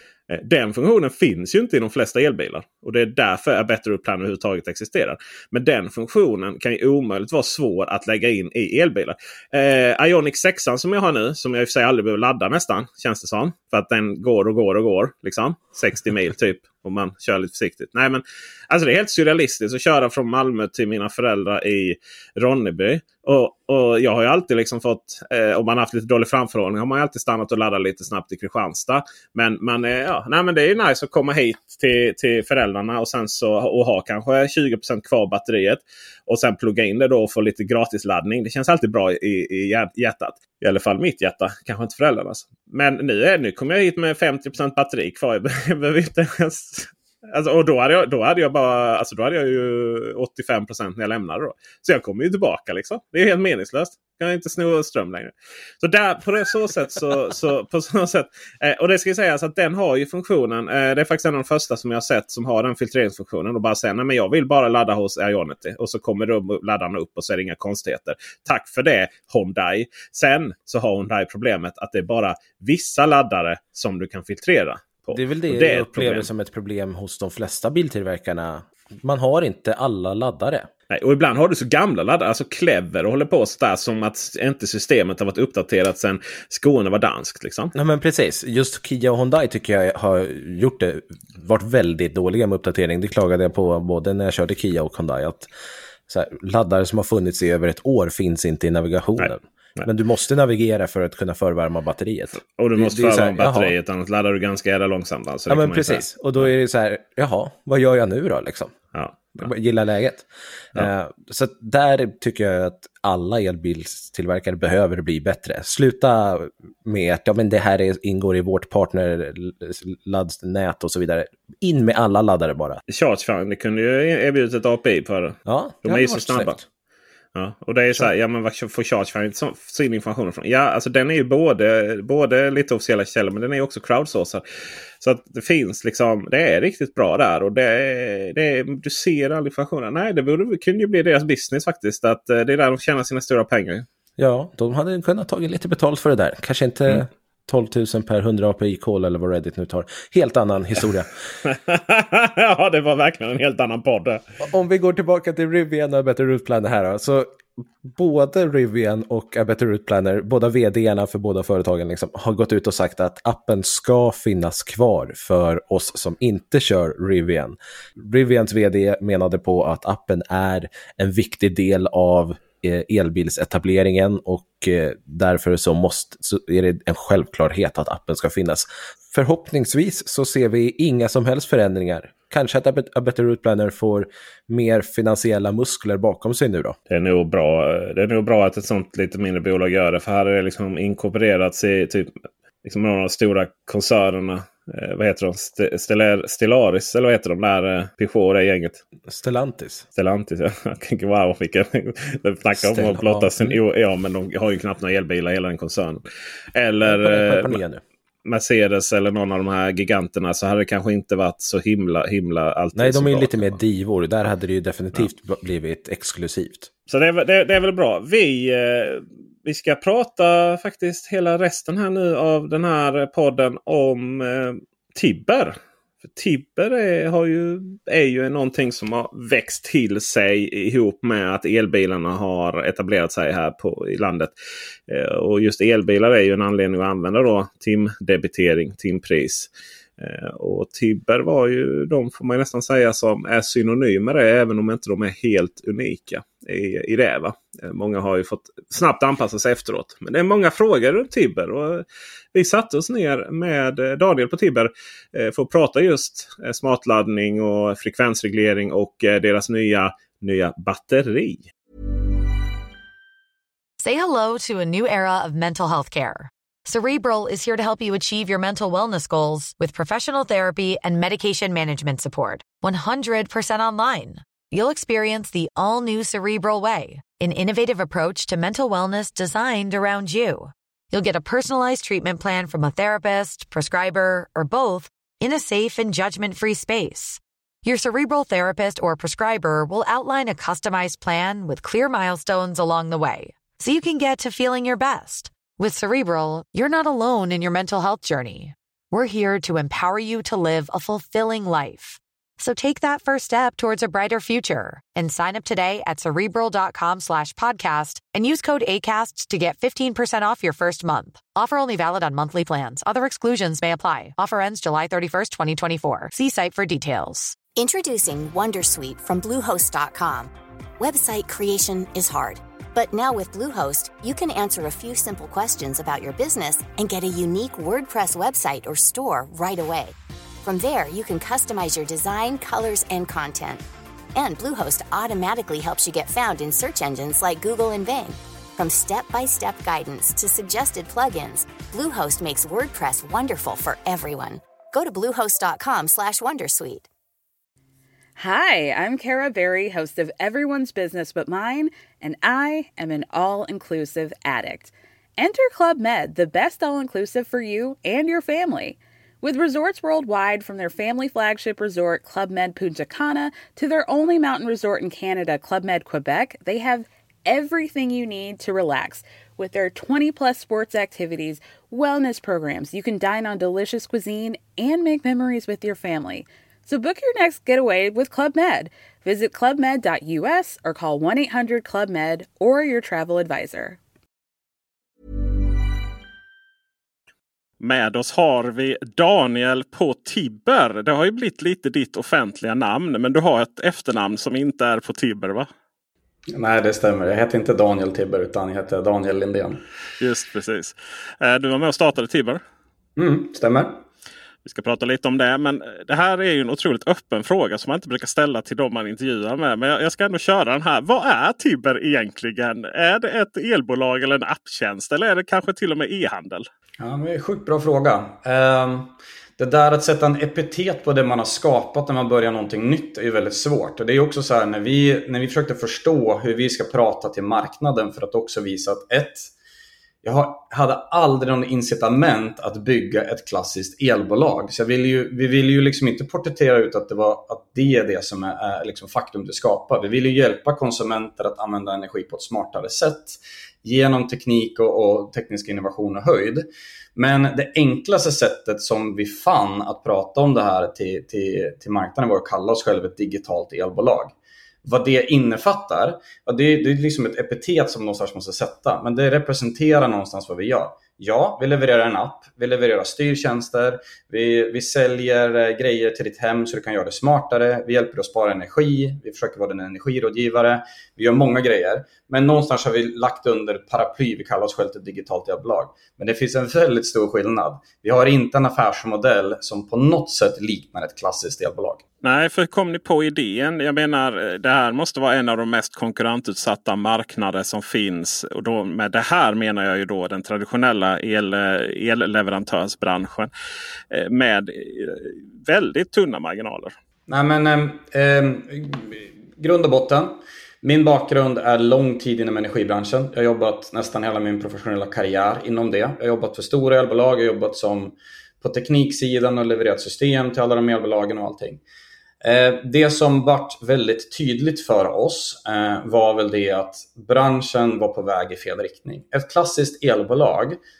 Eh, den funktionen finns ju inte i de flesta elbilar. Och det är därför A Better Plan överhuvudtaget existerar. Men den funktionen kan ju omöjligt vara svår att lägga in i elbilar. Eh, Ionic 6 som jag har nu, som jag i och för sig aldrig behöver ladda nästan, känns det som. För att den går och går och går. Liksom. 60 mil typ. Om man kör lite försiktigt. Nej, men, alltså det är helt surrealistiskt att köra från Malmö till mina föräldrar i Ronneby. Och, och jag har ju alltid liksom fått, eh, om man haft lite dålig framförhållning, har man alltid stannat och laddat lite snabbt i Kristianstad. Men, man, eh, ja, nej, men det är ju nice att komma hit till, till föräldrarna och sen så och ha kanske 20% kvar batteriet. Och sen plugga in det då och få lite gratisladdning. Det känns alltid bra i, i hjärtat. I alla fall mitt hjärta. Kanske inte föräldrarnas. Men nu, är, nu kommer jag hit med 50% batteri kvar. Jag behöver inte ens Alltså, och då hade, jag, då hade jag bara, alltså då hade jag ju 85% när jag lämnade. Då. Så jag kommer ju tillbaka liksom. Det är helt meningslöst. Jag kan inte sno ström längre. Så där, på det så sätt så, så, på så sätt. Eh, och det ska sägas att den har ju funktionen. Eh, det är faktiskt en av de första som jag har sett som har den filtreringsfunktionen. Och bara säger nej men jag vill bara ladda hos Ionity. Och så kommer laddarna upp och så är det inga konstigheter. Tack för det Hyundai. Sen så har Hyundai problemet att det är bara vissa laddare som du kan filtrera på. Det är väl det, det jag upplever som ett problem hos de flesta biltillverkarna. Man har inte alla laddare. Nej, och ibland har du så gamla laddare, alltså Clever och håller på sådär som att inte systemet har varit uppdaterat sedan Skåne var danskt. Liksom. Ja men precis, just Kia och Hyundai tycker jag har gjort det, varit väldigt dåliga med uppdatering. Det klagade jag på både när jag körde Kia och Hyundai. Att här, laddare som har funnits i över ett år finns inte i navigationen. Nej. Nej. Men du måste navigera för att kunna förvärma batteriet. Och du Det- måste det är så här, förvärma batteriet, annars laddar du ganska jävla långsamt. Alltså, Ja, det men precis. Och då är det så här, jaha, vad gör jag nu då liksom? Ja. Jag gillar läget. Ja. Eh, så där tycker jag att alla elbilstillverkare behöver bli bättre. Sluta med att ja, men det här är, ingår i vårt partnerladdnät och så vidare. In med alla laddare bara. Chargefound, det kunde ju erbjudit ett API för. Ja, De det är hade ju så snabba. snyggt. Ja, och det är så här, ja men vad får Chargefound så- sin information ifrån? Ja, alltså den är ju både, både lite officiella källor men den är också crowdsourcad. Så att det finns liksom, det är riktigt bra där och det är, det är, du ser all informationen. Nej, det borde, kunde ju bli deras business faktiskt. Att eh, det är där de tjänar sina stora pengar. Ja, de hade kunnat tagit lite betalt för det där. Kanske inte Mm. 12 000 per 100 API-call eller vad Reddit nu tar. Helt annan historia. ja, det var verkligen en helt annan podd. Om vi går tillbaka till Rivian och A Better Route Planner här då, så både Rivian och A Better Route Planner, båda vd-erna för båda företagen, liksom, har gått ut och sagt att appen ska finnas kvar för oss som inte kör Rivian. Rivians vd menade på att appen är en viktig del av Eh, elbilsetableringen och eh, därför så, måste, så är det en självklarhet att appen ska finnas. Förhoppningsvis så ser vi inga som helst förändringar. Kanske att A A Better Route Planner får mer finansiella muskler bakom sig nu då. Det är nog bra, eh, det är nog bra att ett sånt lite mindre bolag gör det. För här är det liksom inkorporerats i typ liksom några av de stora koncernerna. Eh, vad heter de? St- Stellar, Stellaris eller vad heter de där? Eh, Peugeot det gänget. Stellantis. Stellantis. ja. Wow vilken... De snackar om att blotta sin... ja. Ja men de har ju knappt några elbilar hela den koncernen. Eller eh. Mercedes eller någon av de här giganterna så hade det kanske inte varit så himla himla alltid Nej, de är ju bra. lite mer divor. Där hade det ju definitivt blivit exklusivt. Så det är, väl- det, det är väl bra. Vi, eh, vi ska prata faktiskt hela resten här nu av den här podden om eh, Tibber. För Tibber är, har ju, är ju någonting som har växt till sig ihop med att elbilarna har etablerat sig här på, i landet. Eh, och just elbilar är ju en anledning att använda då timdebitering, timpris. Eh, Eh, och Tibber var ju de får man ju nästan säga som är synonymer med det även om inte de är helt unika i, i det. Va? Eh, många har ju fått snabbt anpassa sig efteråt. Men det är många frågor runt Tibber. Och eh, vi satte oss ner med Daniel på Tibber för att prata just smartladdning och frekvensreglering och deras nya, nya batteri. Say hello to a new era of mental health care. Cerebral is here to help you achieve your mental wellness goals with professional therapy and medication management support. 100% online. You'll experience the all new Cerebral Way, an innovative approach to mental wellness designed around you. You'll get a personalized treatment plan from a therapist, prescriber, or both in a safe and judgment free space. Your cerebral therapist or prescriber will outline a customized plan with clear milestones along the way so you can get to feeling your best. With Cerebral, you're not alone in your mental health journey. We're here to empower you to live a fulfilling life. So take that first step towards a brighter future and sign up today at cerebral.com slash podcast and use code ACAST to get 15% off your first month. Offer only valid on monthly plans. Other exclusions may apply. Offer ends July 31st, 2024. See site for details. Introducing Wondersuite from Bluehost.com. Website creation is hard, but now with Bluehost, you can answer a few simple questions about your business and get a unique WordPress website or store right away. From there, you can customize your design, colors, and content. And Bluehost automatically helps you get found in search engines like Google and Bing. From step-by-step guidance to suggested plugins, Bluehost makes WordPress wonderful for everyone. Go to bluehost.com/wondersuite. Hi, I'm Kara Berry, host of Everyone's Business But Mine, and I am an all inclusive addict. Enter Club Med, the best all inclusive for you and your family. With resorts worldwide, from their family flagship resort, Club Med Punta Cana, to their only mountain resort in Canada, Club Med Quebec, they have everything you need to relax. With their 20 plus sports activities, wellness programs, you can dine on delicious cuisine and make memories with your family. So book your next getaway with Club Med. Visit clubmed.us or call 1 800 Club Med or your travel advisor. Med oss har vi Daniel på Tibber. Det har ju blivit lite ditt offentliga namn. Men du har ett efternamn som inte är på Tibber va? Nej, det stämmer. Jag heter inte Daniel Tibber utan jag heter Daniel Lindén. Just precis. Eh, du var med och startade Tibber. Mm, stämmer. Vi ska prata lite om det. Men det här är ju en otroligt öppen fråga som man inte brukar ställa till de man intervjuar med. Men jag ska ändå köra den här. Vad är Tibber egentligen? Är det ett elbolag eller en apptjänst? Eller är det kanske till och med e-handel? Ja, det är en sjukt bra fråga. Ehm, det där att sätta en epitet på det man har skapat när man börjar någonting nytt är ju väldigt svårt. Och det är också så här när vi, när vi försökte förstå hur vi ska prata till marknaden för att också visa att ett, jag hade aldrig någon incitament att bygga ett klassiskt elbolag. Så vill ju, vi ville ju liksom inte porträttera ut att det, var, att det är det som är, är liksom faktum det skapar. Vi vill ju hjälpa konsumenter att använda energi på ett smartare sätt genom teknik och, och teknisk innovation och höjd. Men det enklaste sättet som vi fann att prata om det här till, till, till marknaden var att kalla oss själva ett digitalt elbolag. Vad det innefattar, ja, det, det är liksom ett epitet som någonstans måste sätta, men det representerar någonstans vad vi gör. Ja, vi levererar en app, vi levererar styrtjänster, vi, vi säljer eh, grejer till ditt hem så du kan göra det smartare, vi hjälper dig att spara energi, vi försöker vara din energirådgivare, vi gör många grejer. Men någonstans har vi lagt under paraply, vi kallar oss själva ett digitalt elbolag. Men det finns en väldigt stor skillnad. Vi har inte en affärsmodell som på något sätt liknar ett klassiskt elbolag. Nej, för kom ni på idén? Jag menar, eh, det här måste vara en av de mest konkurrensutsatta marknader som finns. Och då, med det här menar jag ju då den traditionella el, eh, elleverantörsbranschen. Eh, med väldigt tunna marginaler. Nej, men eh, eh, grund och botten. Min bakgrund är lång tid inom energibranschen. Jag har jobbat nästan hela min professionella karriär inom det. Jag har jobbat för stora elbolag, jag har jobbat som på tekniksidan och levererat system till alla de elbolagen och allting. Eh, det som vart väldigt tydligt för oss eh, var väl det att branschen var på väg i fel riktning. Ett klassiskt elbolag,